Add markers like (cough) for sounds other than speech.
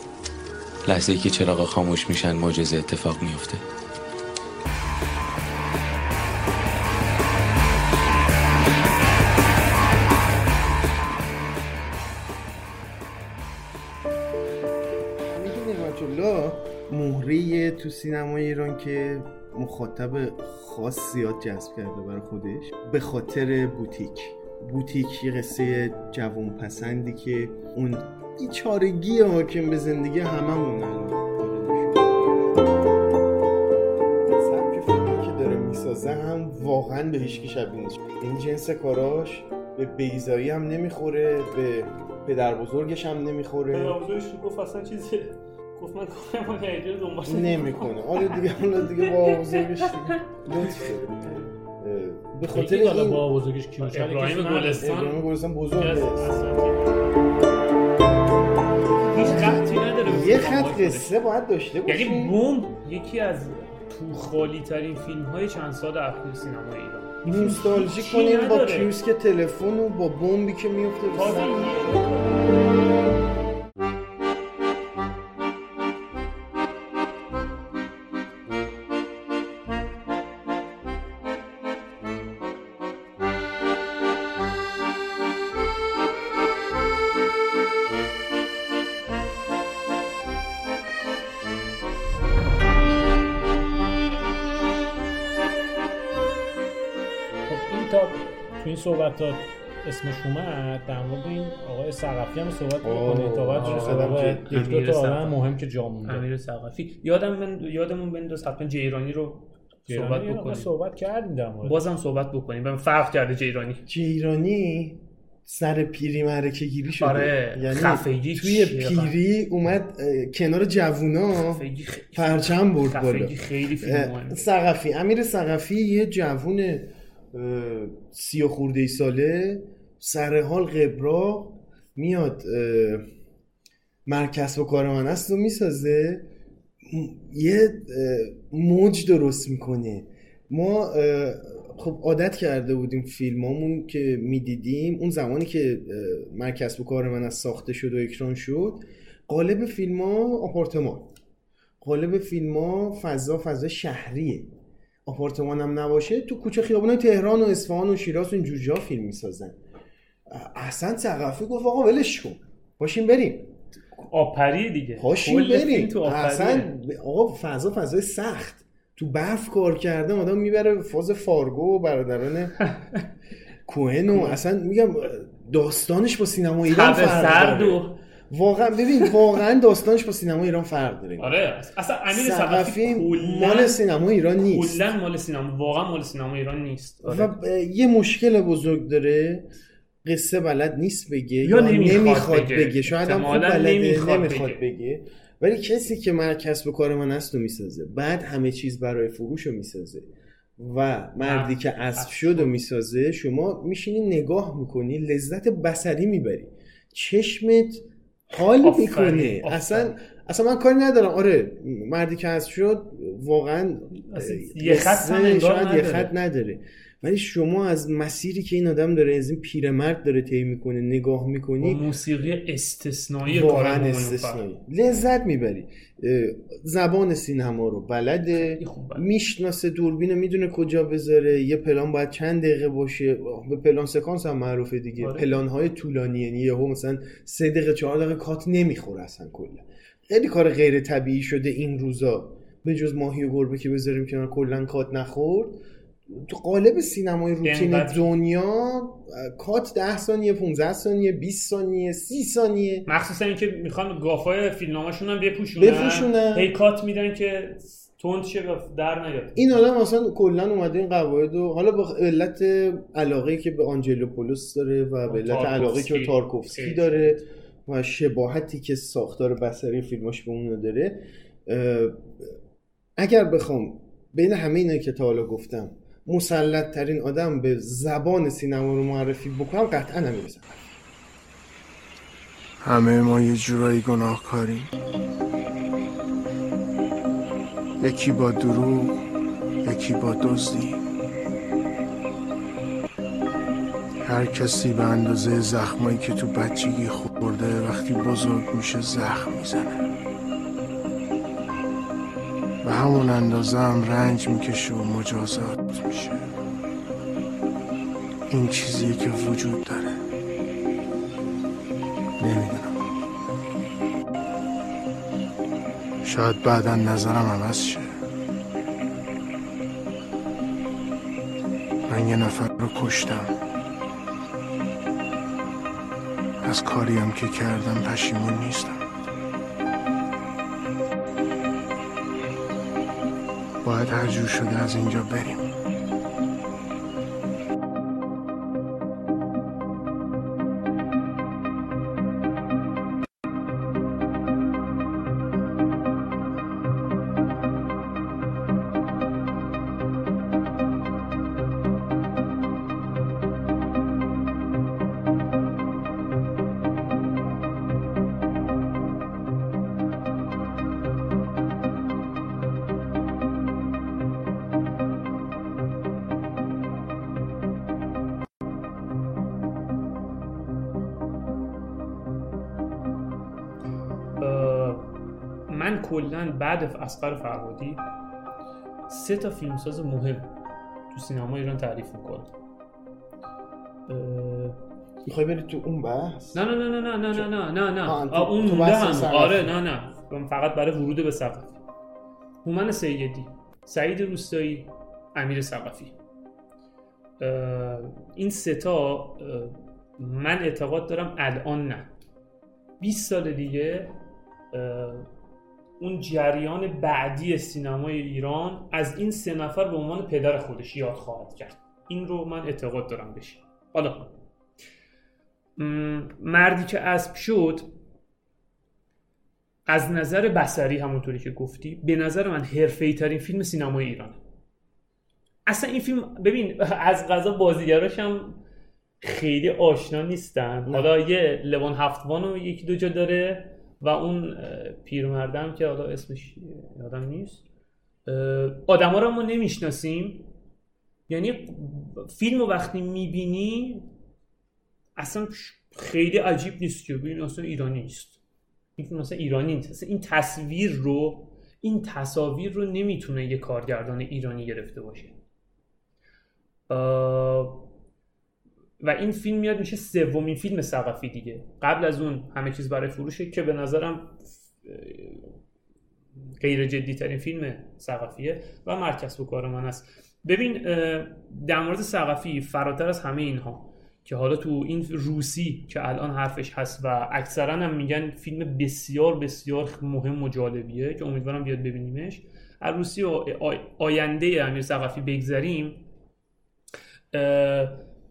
لحظه ای که چراغا خاموش میشن معجزه اتفاق میفته مهره تو سینمای ایران که مخاطب خاص زیاد جذب کرده برای خودش به خاطر بوتیک. بوتیک یه قصه جوان پسندی که اون بیچارگی حاکم به زندگی هممون فیلمی که داره می‌سازه هم واقعا به هیچکی شبیه نیست. این جنس کاراش به بیزایی هم نمی‌خوره به پدر بزرگش هم نمی‌خوره. پدربزرگش تو گفت اصلا چیزی گفت من کارم رو هیجان دنبال نمی‌کنه. آره دیگه حالا دیگه با بزرگش دیگه لطف داره. اه، به خاطر این با بزرگش کیوچر ابراهیم. گلستان ابراهیم گلستان یکی بزرگ. هیچ خطی نداره یه خط. قصه باید داشته یعنی باشی بوم یکی از تو خالی ترین فیلم های چند سال اخیر سینما ایران نوستالژی کنیم با. کیوسک تلفن و با بمبی که میفته صحبت ها اسمش اومد در مورد این آقای سقفی هم صحبت بکنید تا بعد آدم که یک دو تا آدم سقفی. مهم که جا مونده. امیر ثقفی یادم من یادمون بنداز حتما جیرانی رو صحبت صحبت بکنیم. صحبت کردیم در مورد. بازم صحبت بکنیم. من فرق کرده جیرانی جیرانی سر پیری معرکه گیری شده. آره، یعنی خفگی توی. پیری اومد اه، کنار جوونا پرچم برد بالا. خیلی سقفی امیر سقفی یه جوون اه، سی و خورده ای ساله سر حال قبرا میاد مرکز و کار من است و می‌سازه. یه موج درست می‌کنه. ما خب عادت کرده بودیم فیلمامون که می‌دیدیم. اون زمانی که مرکز و کار من از ساخته شد و اکران شد قالب فیلم ها آپارتمان. قالب فیلم ها فضا فضا شهریه. آپارتمان هم نباشه تو کوچه خیابون تهران و اصفهان و شیراز و اینجور جا فیلم می‌سازن. احسن ثقفی گفت آقا ولش کن. باشیم بریم. آپری دیگه. پاشیم بریم. تو. اصلا آقا فضا فضای سخت. تو برف کار کرده آدم می‌بره فاز فارگو و برادران (laughs) کوهن و اصلا میگم داستانش با سینما ایران فرق سرد داره. و واقعا ببین واقعا داستانش با سینما ایران فرق داره. آره. اصلا امیر ثقفی مال سینما ایران نیست. کلا مال سینما واقعا مال سینما ایران نیست. آره. و ب- یه مشکل بزرگ داره. قصه بلد نیست بگه یا یا, نمی‌خواد نمی‌خواد بگه. بگه, شاید هم خوب بلده نمی‌خواد نمی‌خواد بگه. بگه. ولی کسی که مرکز به کار من است رو می‌سازه. بعد همه چیز برای فروش رو می‌سازه. و مردی که اسب شد و می‌سازه. شما میشینی نگاه می‌کنی لذت بسری می‌بری. چشمت حال می‌کنه. اصلا اصلا من کاری ندارم آره مردی که اسب شد واقعا یه خط شاید یه. خط نداره ولی شما از مسیری که این آدم داره از این پیرمرد داره طی می‌کنه نگاه می‌کنی موسیقی استثنایی واقعا استثنایی. لذت می‌بری. زبان سینما رو بلده. می‌شناسه دوربین می‌دونه کجا بذاره یه پلان باید چند دقیقه باشه. به پلان سکانس هم معروفه دیگه. آره. پلان های طولانی یعنی یهو مثلا سه دقیقه چهار دقیقه کات نمی‌خوره اصلا کلا. خیلی کار غیر طبیعی شده این روزا. به جز ماهی و گربه که بذاریم کنار کلا کات نخورد. قالب سینمای روتین اینقدر- دنیا کات 10 ثانیه 15 ثانیه 20 ثانیه 30 ثانیه مخصوصا اینکه می‌خوان گافای فیلمنامه‌شون هم بپوشونن بپوشونن. هی کات میدن که تند شه در نیاد این آدم اصلا کلا اومده این قواعد و حالا به علت علاقه که به آنجلوپولوس داره و به علت. علاقه که به تارکوفسکی. داره و شباهتی که ساختار بصری فیلماش به اون داره اگر بخوام بین همه اینا که تا حالا گفتم مسلط ترین آدم به زبان سینما رو معرفی بکنم قطعا امیر سقفی. همه ما یه جورایی گناهکاریم. یکی با دروغ یکی با دزدی. هر کسی به اندازه زخمایی که تو بچگی خورده وقتی بزرگ میشه زخم می‌زنه. و همون اندازه هم رنج می‌کشه و مجازات میشه. این چیزیه که وجود داره. نمی‌دونم. شاید بعدا نظرم عوض شه. من یه نفر رو کشتم. از کاریم که کردم پشیمون نیستم. باید هر جور شده از اینجا بریم. من کلا بعد اسقر فرهادی سه تا فیلمساز مهم تو سینما ایران تعریف می‌کنم می‌خوای بری تو اون بحث؟ نه نه نه نه نه نه نه نه نه. آه، اون مونده هم. آره نه نه. من فقط برای ورود به سقفی هومن سیدی سعید روستایی امیر سقفی. این ستا اه، من اعتقاد دارم الان نه. 20 سال دیگه اون جریان بعدی سینمای ایران از این سه نفر به عنوان پدر خودش یاد خواهد کرد. این رو من اعتقاد دارم بشه. حالا مردی که اسب شد از نظر بسری همونطوری که گفتی به نظر من حرفه‌ای ترین فیلم سینمای ایرانه. اصلا این فیلم ببین از غذا بازیگراش هم خیلی آشنا نیستن. حالا یه لوان هفتوان رو یکی دو جا داره. و اون پیرمردم که حالا اسمش یادم نیست آدم ها رو ما نمی‌شناسیم. یعنی فیلم رو وقتی می‌بینی اصلا خیلی عجیب نیست که ببین اصلا ایرانی نیست. این فیلم اصلا ایرانی نیست. اصلا این تصویر رو این تصاویر رو نمی‌تونه یه کارگردان ایرانی گرفته باشه. و این فیلم میاد میشه سومین فیلم ثقافی دیگه. قبل از اون همه چیز برای فروشه که به نظرم غیر جدی ترین فیلم ثقافیه و مرکز و کار من است. ببین در مورد ثقافی فراتر از همه اینها که حالا تو این روسی که الان حرفش هست و اکثرا هم میگن فیلم بسیار بسیار مهم و جالبیه که امیدوارم بیاد ببینیمش. از روسی و آی- آینده امیر ثقافی بگذریم